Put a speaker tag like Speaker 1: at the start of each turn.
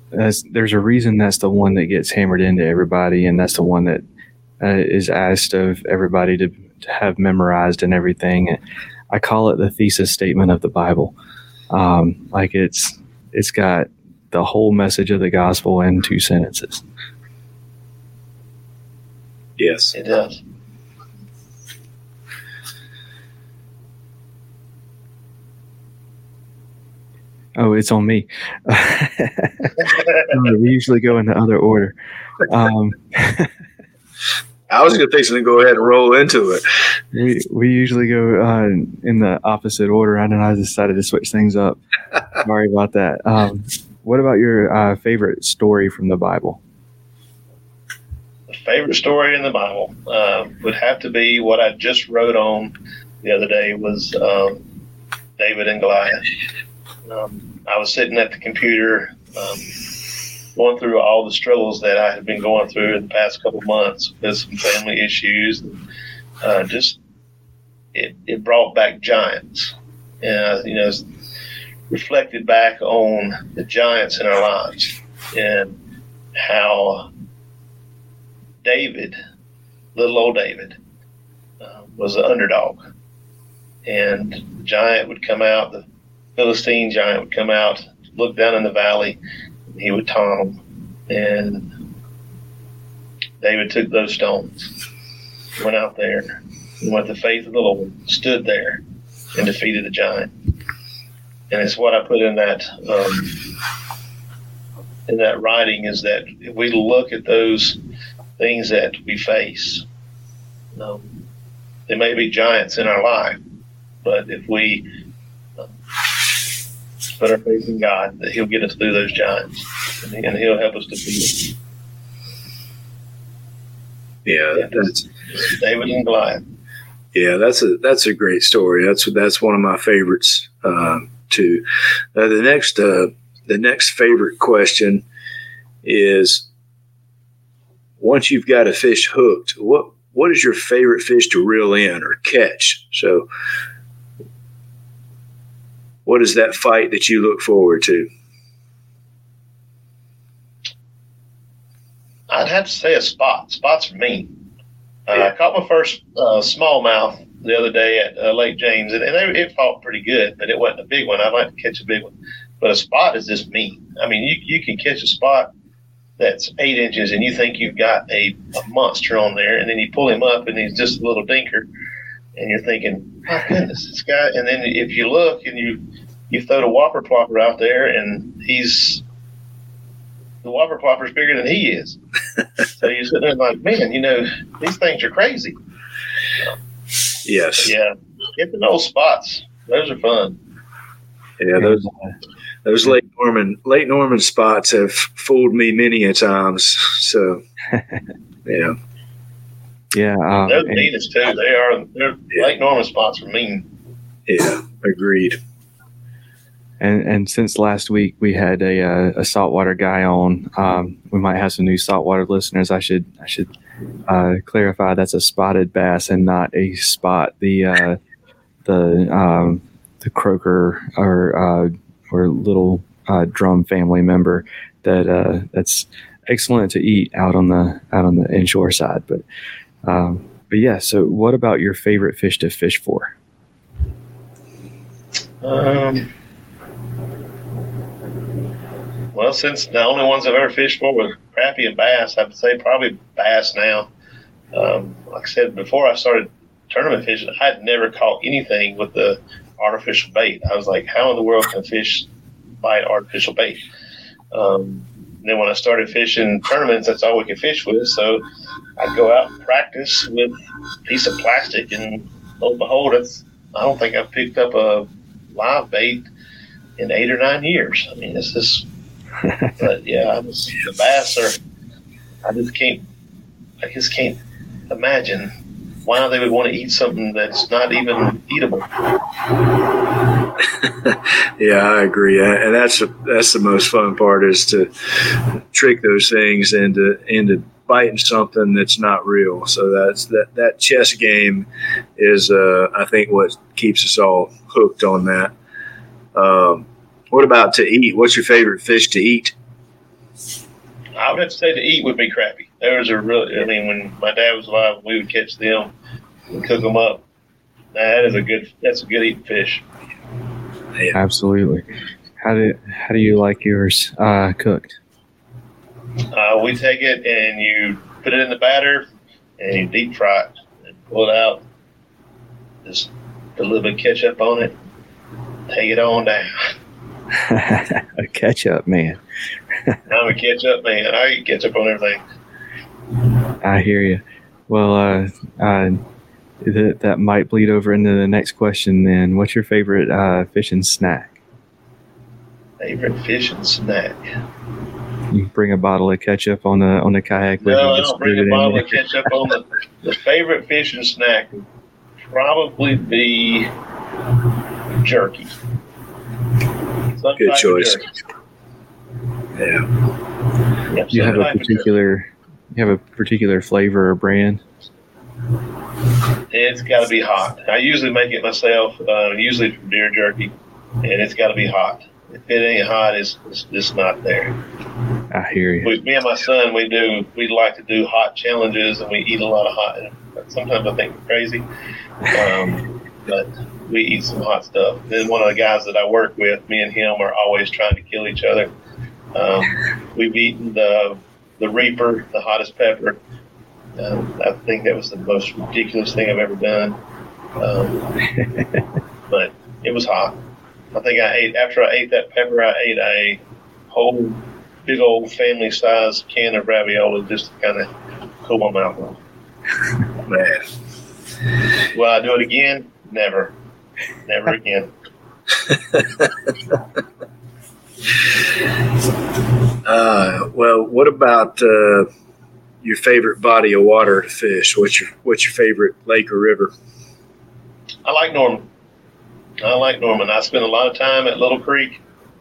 Speaker 1: that's, there's a reason that's the one that gets hammered into everybody, and that's the one that uh, is asked of everybody to, to have memorized and everything. I call it the thesis statement of the Bible. Um, like it's it's got the whole message of the gospel in two sentences.
Speaker 2: Yes.
Speaker 3: It does.
Speaker 1: Oh, it's on me. we usually go in the other order. Um,
Speaker 2: I was going to fix it and go ahead and roll into it.
Speaker 1: we we usually go uh, in the opposite order, and then I decided to switch things up. Sorry about that. Um, what about your uh, favorite story from the Bible?
Speaker 3: Favorite story in the Bible uh, would have to be what I just wrote on the other day was um, David and Goliath. Um, I was sitting at the computer um, going through all the struggles that I had been going through in the past couple months with some family issues. And, uh, just it, it brought back giants. And, uh, you know, reflected back on the giants in our lives and how David, little old David, uh, was an underdog. And the giant would come out, the Philistine giant would come out, look down in the valley, he would taunt him. And David took those stones, went out there, and with the faith of the Lord, stood there and defeated the giant. And it's what I put in that um, in that writing is that if we look at those things that we face, um, they may be giants in our life, but if we put our faith in God, that He'll get us through those giants, and, and He'll help us defeat them.
Speaker 2: Yeah, that's
Speaker 3: David and Goliath.
Speaker 2: yeah, that's a that's a great story. That's that's one of my favorites um, too. Uh, the next uh, the next favorite question is: once you've got a fish hooked, what what is your favorite fish to reel in or catch? So, what is that fight that you look forward to?
Speaker 3: I'd have to say a spot. Spots for me. Uh, I caught my first uh, smallmouth the other day at uh, Lake James, and, and it, it fought pretty good, but it wasn't a big one. I'd like to catch a big one, but a spot is just mean. I mean, you you can catch a spot that's eight inches, and you think you've got a, a monster on there, and then you pull him up, and he's just a little dinker, and you're thinking, my goodness, this guy. And then if you look and you you throw the whopper plopper out there, and he's the whopper plopper's bigger than he is. so you sit there like, man, you know, these things are crazy.
Speaker 2: Yes,
Speaker 3: Yeah, get the those spots. Those are fun.
Speaker 2: yeah, those those Lake Norman Lake Norman spots have fooled me many a times. So, yeah.
Speaker 1: Yeah, um,
Speaker 3: They're meanest too. They are. They're
Speaker 2: Yeah.
Speaker 3: Lake Norman spots are mean.
Speaker 2: Yeah, agreed.
Speaker 1: And and since last week we had a uh, a saltwater guy on, um, we might have some new saltwater listeners. I should I should uh, clarify that's a spotted bass and not a spot. The uh, the um, the croaker or uh, or little uh, drum family member that uh, that's excellent to eat out on the out on the inshore side. But um, but yeah. So what about your favorite fish to fish for?
Speaker 3: Um, well, since the only ones I've ever fished for were crappie and bass, I'd say probably bass now. Um, like I said before, I started tournament fishing. I had never caught anything with the artificial bait. I was like, how in the world can fish bite artificial bait? Um, then when I started fishing tournaments, that's all we could fish with. So I'd go out and practice with a piece of plastic, and lo and behold, it's, I don't think I've picked up a live bait in eight or nine years. I mean, it's just, but yeah, I was, the bass are, I just can't, I just can't imagine why they would want to eat something that's not even eatable.
Speaker 2: Yeah, I agree, and that's that's the most fun part is to trick those things into into biting something that's not real. So that's that that chess game is, uh, I think, what keeps us all hooked on that. Um, what about to eat? What's your favorite fish to eat?
Speaker 3: I would have to say to eat would be crappy. There was a real, I mean, when my dad was alive, we would catch them and cook them up. That is a good, that's a good eating fish.
Speaker 1: Absolutely. How do how do you like yours uh, cooked?
Speaker 3: Uh, we take it and you put it in the batter and you deep fry it and pull it out. Just put a little bit of ketchup on it. Take it on down.
Speaker 1: a ketchup man.
Speaker 3: I'm a ketchup man. I eat ketchup on everything.
Speaker 1: I hear you. Well, uh, uh, that that might bleed over into the next question. Then, what's your favorite uh, fishing snack?
Speaker 3: Favorite fishing snack.
Speaker 1: You bring a bottle of ketchup on the on the kayak. with you,
Speaker 3: No, I don't bring a bottle
Speaker 1: there.
Speaker 3: of ketchup on the. The favorite fishing snack would probably be jerky. Some
Speaker 2: Good choice.
Speaker 3: jerky.
Speaker 2: Yeah,
Speaker 3: Yep,
Speaker 1: Do you have a
Speaker 3: type jerky.
Speaker 1: particular you have a particular flavor or brand?
Speaker 3: It's got to be hot. I usually make it myself, uh, usually from deer jerky, and it's got to be hot. If it ain't hot, it's, it's just not there.
Speaker 1: I hear you.
Speaker 3: We, me and my son, we do. We like to do hot challenges, and we eat a lot of hot. Sometimes I think we're crazy, um, but we eat some hot stuff. Then one of the guys that I work with, me and him are always trying to kill each other. Um, we've eaten the the Reaper, the hottest pepper. Um, I think that was the most ridiculous thing I've ever done. Um, but it was hot. I think I ate after I ate that pepper. I ate a whole big old family size can of ravioli just to kind of cool my mouth off.
Speaker 2: Man.
Speaker 3: Will I do it again? Never. Never again.
Speaker 2: Uh, well, what about uh, your favorite body of water to fish? What's your What's your favorite lake or river?
Speaker 3: I like Norman. I like Norman. I spend a lot of time at Little Creek.